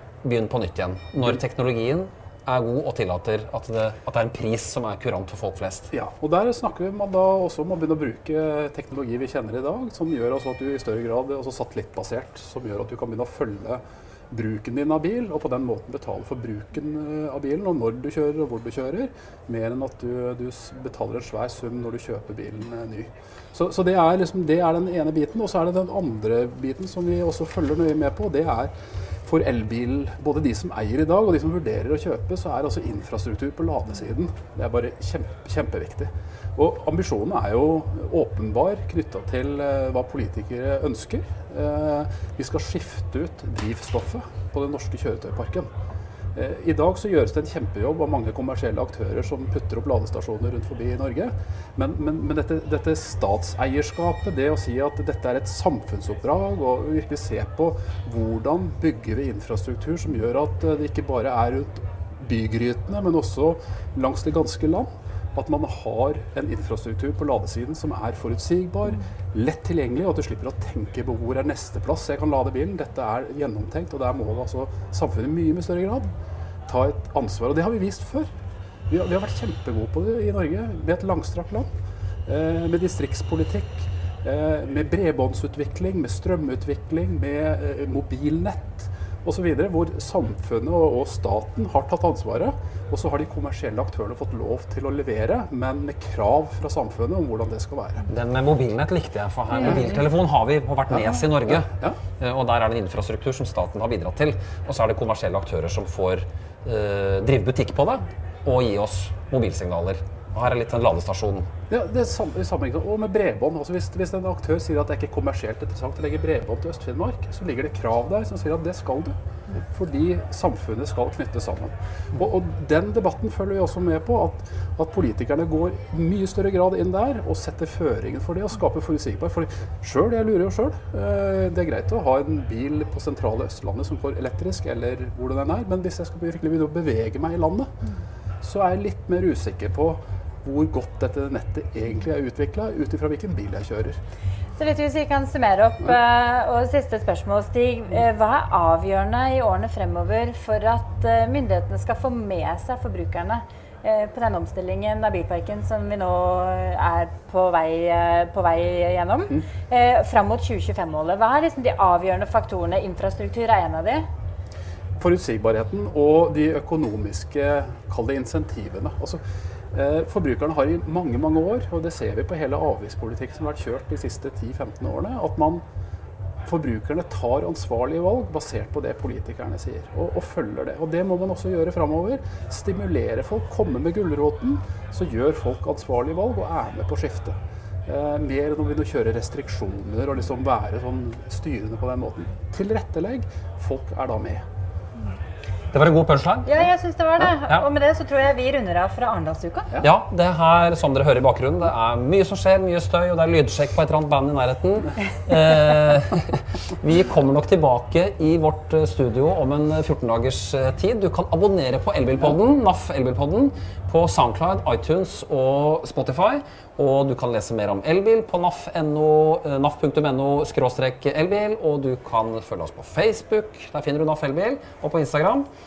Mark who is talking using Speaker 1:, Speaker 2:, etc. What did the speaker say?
Speaker 1: Begynn på nytt igjen. Når teknologien er god og tillater at det, at det, er en pris som er kurant for folk flest.
Speaker 2: Ja, og Der snakker man da også om å begynne å bruke teknologi vi kjenner i dag, som gjør at du i større grad, også satellittbasert, som gjør at du kan begynne å følge bruken din av bil, og på den måten betale for bruken eh, av bilen, og når du kjører og hvor du kjører, mer enn at du, du betaler en svær sum når du kjøper bilen eh, ny. Så, så det, er liksom, det, er den ene biten. Og så er det den andre biten som vi også følger nøye med på. Det er for elbil, både de som eier i dag og de som vurderer å kjøpe, så er altså infrastruktur på ladesiden det er bare kjempe, kjempeviktig. Og ambisjonen er jo åpenbar knytta til uh, hva politikere ønsker. Uh, vi skal skifte ut drivstoffet på den norske kjøretøyparken. Eh, I dag så gjøres det en kjempejobb av mange kommersielle aktører som putter opp ladestasjoner rundt forbi i Norge. Men, men, men dette, dette, statseierskapet, det å si at dette er et samfunnsoppdrag, og virkelig se på hvordan bygger vi infrastruktur som gjør at det ikke bare er rundt bygrytene, men også langs det ganske land. At man har en infrastruktur på ladesiden som er forutsigbar, lett tilgjengelig, og at du slipper å tenke på hvor er neste plass jeg kan lade bilen. Dette er gjennomtenkt, og der må altså samfunnet mye, med større grad ta et ansvar. Og det har vi vist før. Vi har, vi har vært kjempegode på det i Norge, med et langstrakt land. Eh, med distriktspolitikk, eh, med bredbåndsutvikling, med strømutvikling, med eh, mobilnett osv. Hvor samfunnet og, og staten har tatt ansvaret. Og så har de kommersielle aktørene fått lov til å levere, men med krav fra samfunnet om hvordan det skal være.
Speaker 1: Den med mobilnett likte jeg, for her mobiltelefon har vi på hvert nes i Norge. Ja. Ja. Og der er det en infrastruktur som staten har bidratt til. Og så er det kommersielle aktører som får eh, drive butikk på det og gi oss mobilsignaler. Og her er litt en ladestasjon.
Speaker 2: Ja, det er samme, samme Og med bredbånd. Altså hvis, hvis, en aktør sier at det er ikke kommersielt interessant å legge bredbånd til Øst-Finnmark, så ligger det krav der som sier at det skal du. Fordi samfunnet skal knyttes sammen. Og, og, den debatten følger vi også med på. At, at politikerne går mye større grad inn der og setter føringen for det og skaper forutsigbarhet. For sjøl, jeg lurer jo sjøl. Eh, det er greit å ha en bil på sentrale Østlandet som går elektrisk, eller hvor den er, men hvis jeg skal virkelig begynne å bevege meg i landet, så er jeg litt mer usikker på hvor godt dette nettet egentlig er utvikla, ut ifra hvilken bil jeg kjører.
Speaker 3: Så vet du, Hvis vi kan summere opp, eh, og Siste spørsmål, Stig. Eh, hva er avgjørende i årene fremover for at eh, myndighetene skal få med seg forbrukerne på den omstillingen av bilparken som vi nå er på vei, på vei gjennom? Mm. Fram mot 2025-målet. Hva er liksom de avgjørende faktorene? Infrastruktur er en av de?
Speaker 2: Forutsigbarheten og de økonomiske, kall det insentivene. Altså, forbrukerne har i mange mange år, og det ser vi på hele avgiftspolitikken som har vært kjørt de siste 10-15 årene, at man, forbrukerne tar ansvarlige valg basert på det politikerne sier, og, og, følger det. Og Det må man også gjøre framover. Stimulere folk, komme med gulroten. Så gjør folk ansvarlige valg og er med på skiftet. Eh, mer enn å begynne å kjøre restriksjoner og liksom være sånn styrende på den måten. Tilrettelegg. Folk er da med.
Speaker 1: Det var en god punchline.
Speaker 3: Ja, jeg synes det var det. Ja. Og med det så tror jeg vi runder av fra Arendalsuka.
Speaker 1: Ja. ja, det her, som dere hører i bakgrunnen, det er mye som skjer, mye støy, og det er lydsjekk på et eller annet band i nærheten. Eh, vi kommer nok tilbake i vårt eh, studio om en 14 dagers eh, tid. Du kan abonnere på Elbilpodden, NAF Elbilpodden, på Soundcloud, iTunes og Spotify. Og du kan lese mer om elbil på naf.no, eh, naf.no elbil. Og du kan følge oss på Facebook, der finner du NAF Elbil, og på Instagram.